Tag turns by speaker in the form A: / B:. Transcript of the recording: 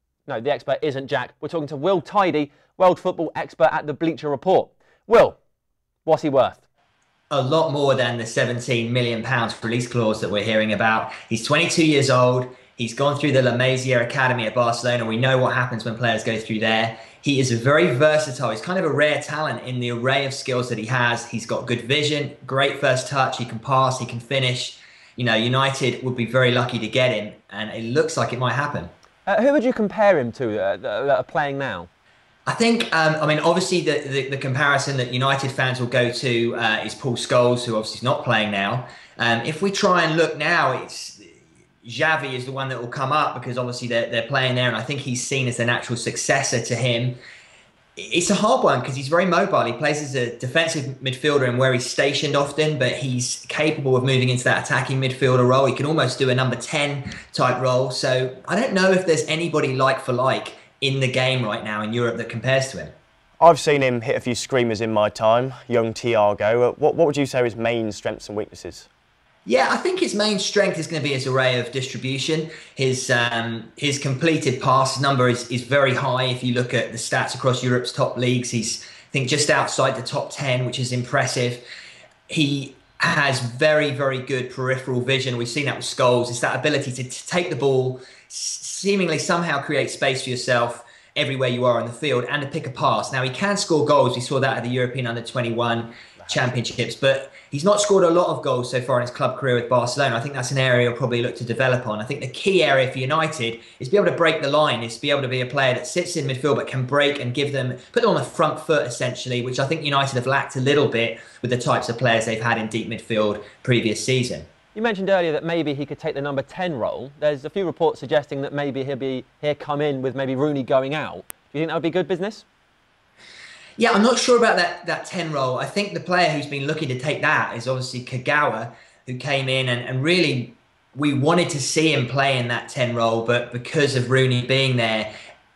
A: No, the expert isn't Jack. We're talking to Will Tidey, world football expert at the Bleacher Report. Will, what's he worth?
B: A lot more than the 17 million pounds release clause that we're hearing about. He's 22 years old. He's gone through the La Masia Academy at Barcelona. We know what happens when players go through there. He is very versatile. He's kind of a rare talent in the array of skills that he has. He's got good vision, great first touch. He can pass, he can finish. You know, United would be very lucky to get him, and it looks like it might happen.
A: Uh, who would you compare him to uh, that are playing now?
B: I think, um, I mean, obviously the, the, the, comparison that United fans will go to uh, is Paul Scholes, who obviously is not playing now. Um, if we try and look now, it's Xavi is the one that will come up because obviously they're, they're playing there, and I think he's seen as the natural successor to him. It's a hard one because he's very mobile. He plays as a defensive midfielder and where he's stationed often, but he's capable of moving into that attacking midfielder role. He can almost do a number 10 type role. So I don't know if there's anybody like for like in the game right now in Europe that compares to him.
C: I've seen him hit a few screamers in my time, young Thiago. Uh, what, what would you say his main strengths and weaknesses?
B: Yeah, I think his main strength is going to be his array of distribution. His um, his completed pass number is, is very high. If you look at the stats across Europe's top leagues, he's I think just outside the top ten, which is impressive. He has very very good peripheral vision. We've seen that with Scholes. It's that ability to, to take the ball, seemingly somehow create space for yourself everywhere you are on the field, and to pick a pass. Now he can score goals. We saw that at the European Under Twenty One championships, but he's not scored a lot of goals so far in his club career with Barcelona. I think that's an area he'll probably look to develop on. I think the key area for United is be able to break the line, is to be able to be a player that sits in midfield but can break and give them, put them on the front foot essentially, which I think United have lacked a little bit with the types of players they've had in deep midfield previous season.
A: You mentioned earlier that maybe he could take the number 10 role. There's a few reports suggesting that maybe he'll be here come in with maybe Rooney going out. Do you think that would be good business?
B: Yeah, I'm not sure about that that 10 role. I think the player who's been looking to take that is obviously Kagawa, who came in and, and really we wanted to see him play in that 10 role, but because of Rooney being there,